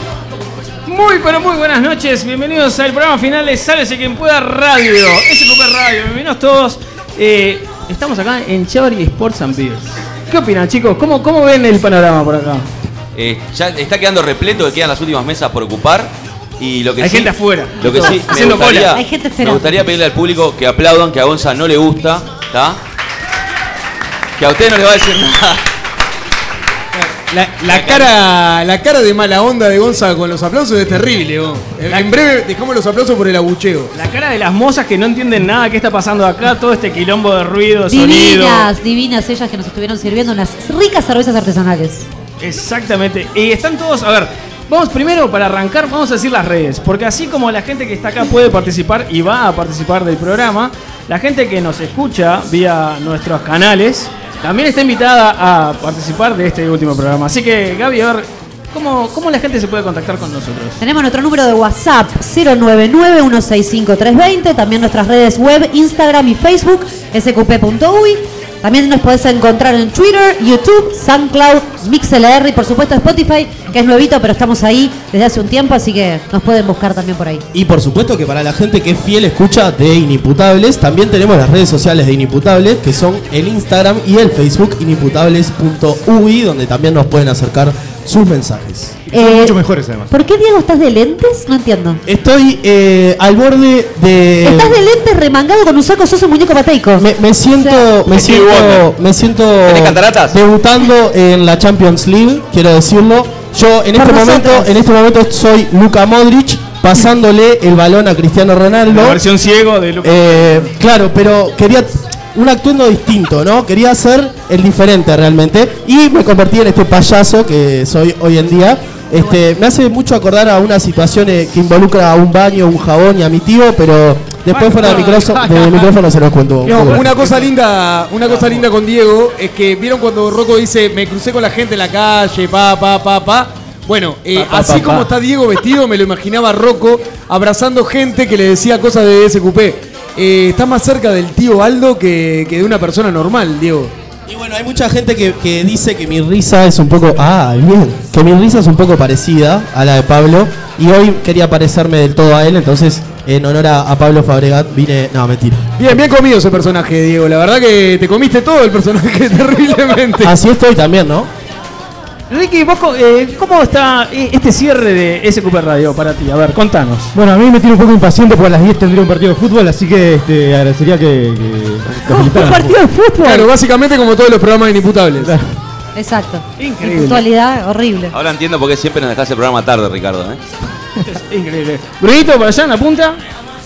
pero muy buenas noches. Bienvenidos al programa final de Sálvese quien pueda radio. SQP Radio. Bienvenidos todos. Eh, estamos acá en Chevrolet Sports and Beers. ¿Qué opinan, chicos? ¿Cómo, ¿Cómo ven el panorama por acá? Eh, ya está quedando repleto, que quedan las últimas mesas por ocupar. Y lo que Hay sí- gente afuera. Lo que sí, me Haciendo cola. gustaría, Hay gente esperando. me gustaría pedirle al público que aplaudan, que a Gonza no le gusta, ¿está? Que a usted no le va a decir nada. La, la cara, la cara de mala onda de Gonza con los aplausos es terrible. vos. En, en breve dejamos los aplausos por el abucheo. La cara de las mozas que no entienden nada qué está pasando acá, todo este quilombo de ruido, sonido. Divinas, divinas ellas que nos estuvieron sirviendo unas ricas cervezas artesanales. Exactamente. Y están todos, a ver, vamos primero para arrancar, vamos a decir las redes, porque así como la gente que está acá puede participar y va a participar del programa, la gente que nos escucha vía nuestros canales también está invitada a participar de este último programa. Así que, Gaby, a ver, ¿cómo, cómo la gente se puede contactar con nosotros? Tenemos nuestro número de WhatsApp 099-165-320, también nuestras redes web, Instagram y Facebook, sqp.uy. También nos podés encontrar en Twitter, YouTube, SoundCloud, MixLR y por supuesto Spotify, que es nuevito, pero estamos ahí desde hace un tiempo, así que nos pueden buscar también por ahí. Y por supuesto que para la gente que es fiel escucha de Inimputables, también tenemos las redes sociales de Inimputables, que son el Instagram y el Facebook inimputables.ui, donde también nos pueden acercar sus mensajes. Eh, mucho mejores además. ¿Por qué Diego estás de lentes? No entiendo. Estoy eh, al borde de... Estás de lentes remangado con un saco, sos un muñeco pateico. Me, me siento, me Stevie siento, Wonder. me siento ¿Tenés cataratas? debutando en la Champions League, quiero decirlo. Yo en Por este momento, nosotros. en este momento soy Luka Modric pasándole el balón a Cristiano Ronaldo. La versión ciego de Lucas. Eh, claro, pero quería un actuendo distinto, ¿no? Quería ser el diferente realmente. Y me convertí en este payaso que soy hoy en día. Este, me hace mucho acordar a una situación eh, que involucra a un baño, un jabón y a mi tío, pero después fuera del micrófono, del micrófono se los cuento. un No, poco. una cosa linda, una cosa linda con Diego es que vieron cuando Rocco dice me crucé con la gente en la calle, pa pa pa pa. Bueno, eh, Pa, pa, así pa, pa. como está Diego vestido, me lo imaginaba Rocco abrazando gente que le decía cosas de SQP. Eh, está más cerca del tío Aldo que, que de una persona normal, Diego. Y bueno, hay mucha gente que, que dice que mi risa es un poco. Ah, bien. Que mi risa es un poco parecida a la de Pablo. Y hoy quería parecerme del todo a él, entonces en honor a, a Pablo Fabregat vine. No, mentira. Bien, bien comido ese personaje, Diego. La verdad que te comiste todo el personaje terriblemente. Así estoy también, ¿no? Ricky, vos co- eh, ¿cómo está eh, este cierre de SQP Radio para ti? A ver, contanos. Bueno, a mí me tiene un poco impaciente porque a las 10 tendría un partido de fútbol, así que este, agradecería que... que- que Un partido de fútbol. Claro, básicamente como todos los programas inimputables. Exacto. Increíble. Puntualidad horrible. Ahora entiendo por qué siempre nos dejás el programa tarde, Ricardo. ¿eh? Esto es increíble. Brunito, para allá en la punta.